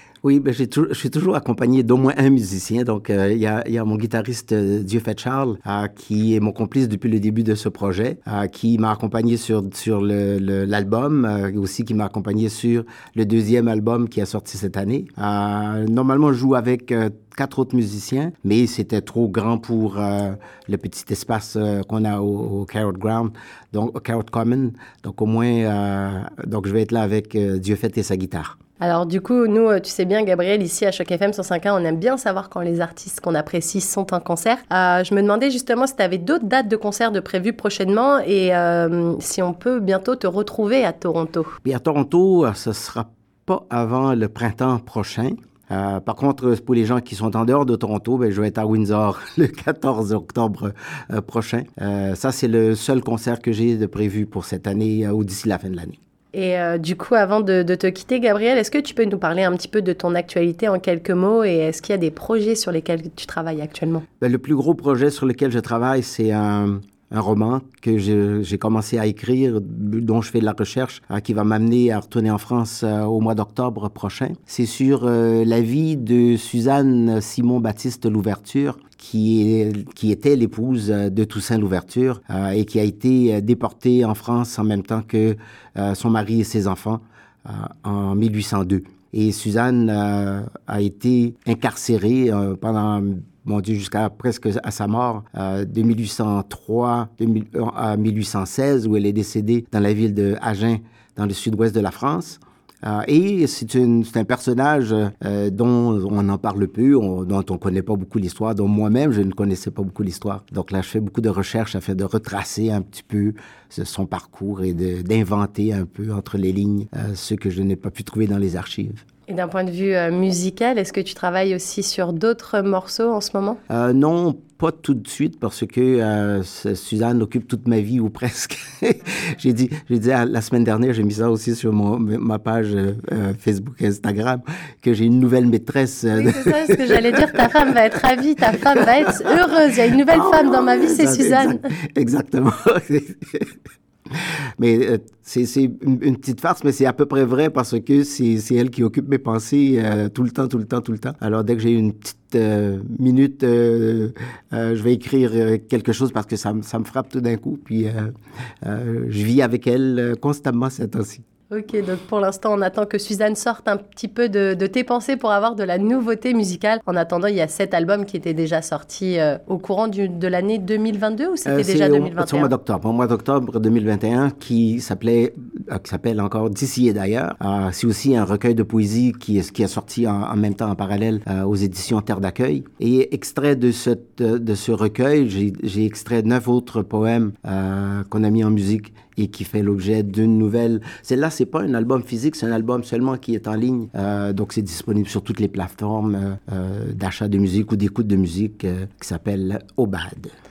Oui, ben, je suis toujours accompagné d'au moins un musicien. Donc, euh, il y, a, y, a, mon guitariste euh, Dieu fait Charles, euh, qui est mon complice depuis le début de ce projet, qui m'a accompagné sur, sur l'album, le, aussi qui m'a accompagné sur le deuxième album qui a sorti cette année. normalement, je joue avec quatre autres musiciens, mais c'était trop grand pour le petit espace qu'on a au, Carrot Ground, donc au Carrot Common. Donc, au moins, donc je vais être là avec Dieu fait et sa guitare. Alors du coup, nous, euh, tu sais bien, Gabriel, ici à Choc FM 105.1, on aime bien savoir quand les artistes qu'on apprécie sont en concert. Euh, je me demandais justement si tu avais d'autres dates de concert de prévues prochainement et euh, si on peut bientôt te retrouver à Toronto. Bien, à Toronto, ce sera pas avant le printemps prochain. par contre, pour les gens qui sont en dehors de Toronto, ben, je vais être à Windsor le 14 octobre prochain. ça, c'est le seul concert que j'ai de prévu pour cette année ou d'ici la fin de l'année. Et euh, du coup, avant de, te quitter, Gabriel, est-ce que tu peux nous parler un petit peu de ton actualité en quelques mots et est-ce qu'il y a des projets sur lesquels tu travailles actuellement? Ben, Le plus gros projet sur lequel je travaille, c'est un, roman que j'ai commencé à écrire, dont je fais de la recherche, euh, qui va m'amener à retourner en France euh, au mois d'octobre prochain. C'est sur la vie de Suzanne Simon-Baptiste Louverture, qui, était l'épouse de Toussaint Louverture euh, et qui a été euh, déportée en France en même temps que euh, son mari et ses enfants en 1802. Et Suzanne a été incarcérée pendant mon Dieu, jusqu'à presque à sa mort, de 1803 à 1816, où elle est décédée dans la ville de Agen, dans le sud-ouest de la France. Euh, et c'est un personnage euh, dont on en parle peu, dont on connaît pas beaucoup l'histoire, dont moi-même je ne connaissais pas beaucoup l'histoire. Donc là, je fais beaucoup de recherches afin de retracer un petit peu son parcours et d'inventer un peu entre les lignes ce que je n'ai pas pu trouver dans les archives. Et d'un point de vue musical, est-ce que tu travailles aussi sur d'autres morceaux en ce moment? Non, pas tout de suite parce que euh, Suzanne occupe toute ma vie ou presque. j'ai dit, j'ai dit la semaine dernière, j'ai mis ça aussi sur mon, ma page euh, euh, Facebook, Instagram, que j'ai une nouvelle maîtresse. Oui, c'est ça ce que j'allais dire. Ta femme va être ravie, ta femme va être heureuse. Il y a une nouvelle ah, femme dans ma vie, c'est Suzanne. exactement. Mais euh, c'est une, petite farce, mais c'est à peu près vrai parce que c'est elle qui occupe mes pensées euh, tout le temps, tout le temps, tout le temps. Alors dès que j'ai une petite euh, minute, je vais écrire quelque chose parce que ça, ça me frappe tout d'un coup. Puis je vis avec elle constamment ces temps-ci. Ok, donc pour l'instant, on attend que Suzanne sorte un petit peu de, tes pensées pour avoir de la nouveauté musicale. En attendant, il y a sept albums qui étaient déjà sortis euh, au courant de l'année 2022 ou c'était euh, déjà 2021 C'est au mois d'octobre, au mois d'octobre 2021, qui s'appelait, euh, qui s'appelle encore D'ici et d'ailleurs. c'est aussi un recueil de poésie qui, qui est sorti en, même temps en parallèle aux éditions Terre d'accueil. Et extrait de, cette, de ce recueil, j'ai extrait neuf autres poèmes qu'on a mis en musique et qui fait l'objet d'une nouvelle. Celle-là, c'est pas un album physique, c'est un album seulement qui est en ligne. Euh, donc, c'est disponible sur toutes les plateformes euh, euh, d'achat de musique ou d'écoute de musique qui s'appelle Obad.